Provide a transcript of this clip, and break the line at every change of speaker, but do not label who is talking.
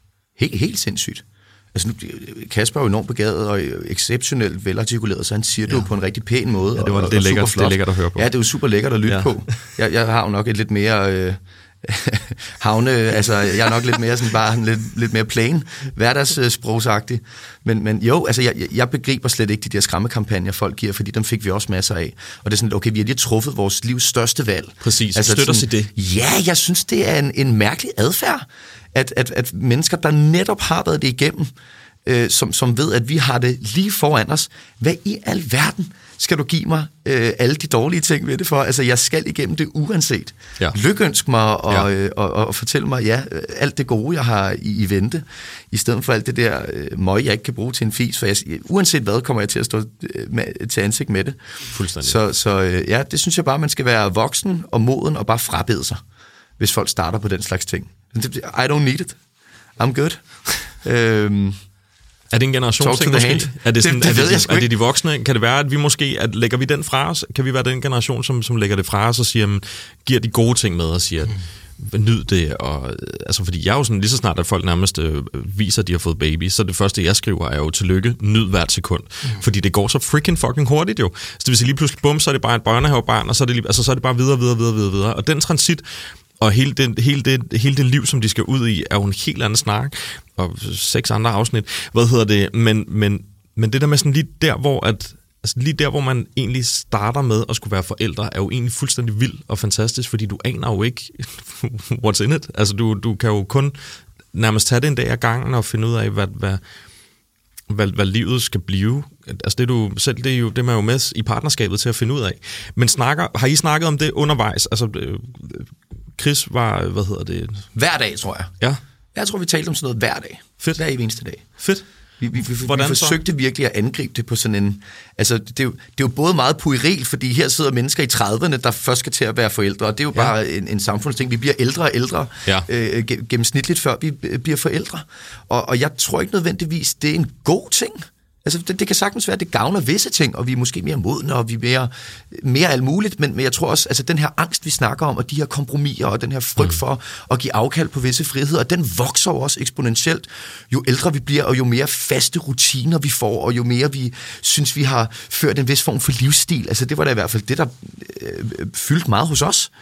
Helt, helt sindssygt. Altså, nu, Kasper er jo enormt begavet og exceptionelt velartikuleret, så han siger ja. det jo på en rigtig pæn måde.
Ja, det, var,
og,
det, er lækkert, det er lækkert at høre på.
Ja, det er jo super lækkert at lytte
ja.
på. Jeg, jeg har jo nok et lidt mere... Øh, havne, altså jeg er nok lidt mere sådan bare sådan lidt, lidt mere plain, hverdagssprogsagtig. Men, men jo, altså jeg, jeg begriber slet ikke de der skræmmekampagner, folk giver, fordi dem fik vi også masser af. Og det er sådan, okay, vi har lige truffet vores livs største valg.
Præcis. Støt os i det.
Ja, jeg synes, det er en, en mærkelig adfærd, at, at, at mennesker, der netop har været det igennem, øh, som, som ved, at vi har det lige foran os, hvad i alverden skal du give mig øh, alle de dårlige ting ved det for? Altså, jeg skal igennem det uanset.
Ja.
Lykønsk mig og,
Ja.
øh, og, og fortælle mig, ja, øh, alt det gode, jeg har i, i vente, i stedet for alt det der øh, møg, jeg ikke kan bruge til en fis, for jeg, uanset hvad, kommer jeg til at stå øh, med, til ansigt med det.
Fuldstændig.
Så, så øh, ja, det synes jeg bare, man skal være voksen og moden og bare frabede sig, hvis folk starter på den slags ting. I don't need it. I'm good. øhm,
Er det en generationsting måske?
hand.
Er det,
Det-
sådan,
det
er,
ved
det,
sgu
er det de voksne? Kan det være, at vi måske, at lægger vi den fra os? Kan vi være den generation, som, som lægger det fra os og siger, jamen, giver de gode ting med og siger, mm. nyd det? Og, øh, altså, fordi jeg er jo sådan, lige så snart, at folk nærmest øh, viser, at de har fået baby, så det første, jeg skriver, er jo tillykke, nyd hvert sekund. Mm. Fordi det går så freaking fucking hurtigt jo. Så det vil sige, lige pludselig, bum, så er det bare et børnehavebarn, og så er det, lige, altså, så er det bare videre, videre, videre, videre, videre. Og den transit, og hele det, hele, det, hele det liv, som de skal ud i, er jo en helt anden snak. Og seks andre afsnit. Hvad hedder det? Men, men, men det der med sådan lige der, hvor at, altså lige der, hvor man egentlig starter med at skulle være forældre, er jo egentlig fuldstændig vild og fantastisk, fordi du aner jo ikke, what's in it. Altså du, du kan jo kun nærmest tage det en dag ad gangen og finde ud af, hvad, hvad, hvad, hvad livet skal blive. Altså det er du selv, det er jo det er man jo med i partnerskabet til at finde ud af. Men snakker, har I snakket om det undervejs? Altså øh, Chris var, hvad hedder det?
hver dag, tror jeg.
Ja,
Jeg tror, vi talte om sådan noget hver dag.
Fedt.
Hver eneste dag.
fedt.
Vi, vi, vi, vi
Hvordan så?
forsøgte virkelig at angribe det på sådan en... Altså, det er, jo, det er jo både meget pueril, fordi her sidder mennesker i 30'erne, der først skal til at være forældre, og det er jo
Ja.
bare en, en samfundsting. Vi bliver ældre og ældre
Ja.
øh, ge- gennemsnitligt, før vi øh, bliver forældre. Og, og jeg tror ikke nødvendigvis, det er en god ting. Altså, det, det kan sagtens være, at det gavner visse ting, og vi er måske mere modne, og vi er mere, mere alt muligt, men, men jeg tror også, altså den her angst, vi snakker om, og de her kompromiser, og den her frygt mm. for at give afkald på visse friheder, den vokser jo også eksponentielt, jo ældre vi bliver, og jo mere faste rutiner vi får, og jo mere vi synes, vi har ført en vis form for livsstil. Altså det var da i hvert fald det, der øh, fyldte meget hos os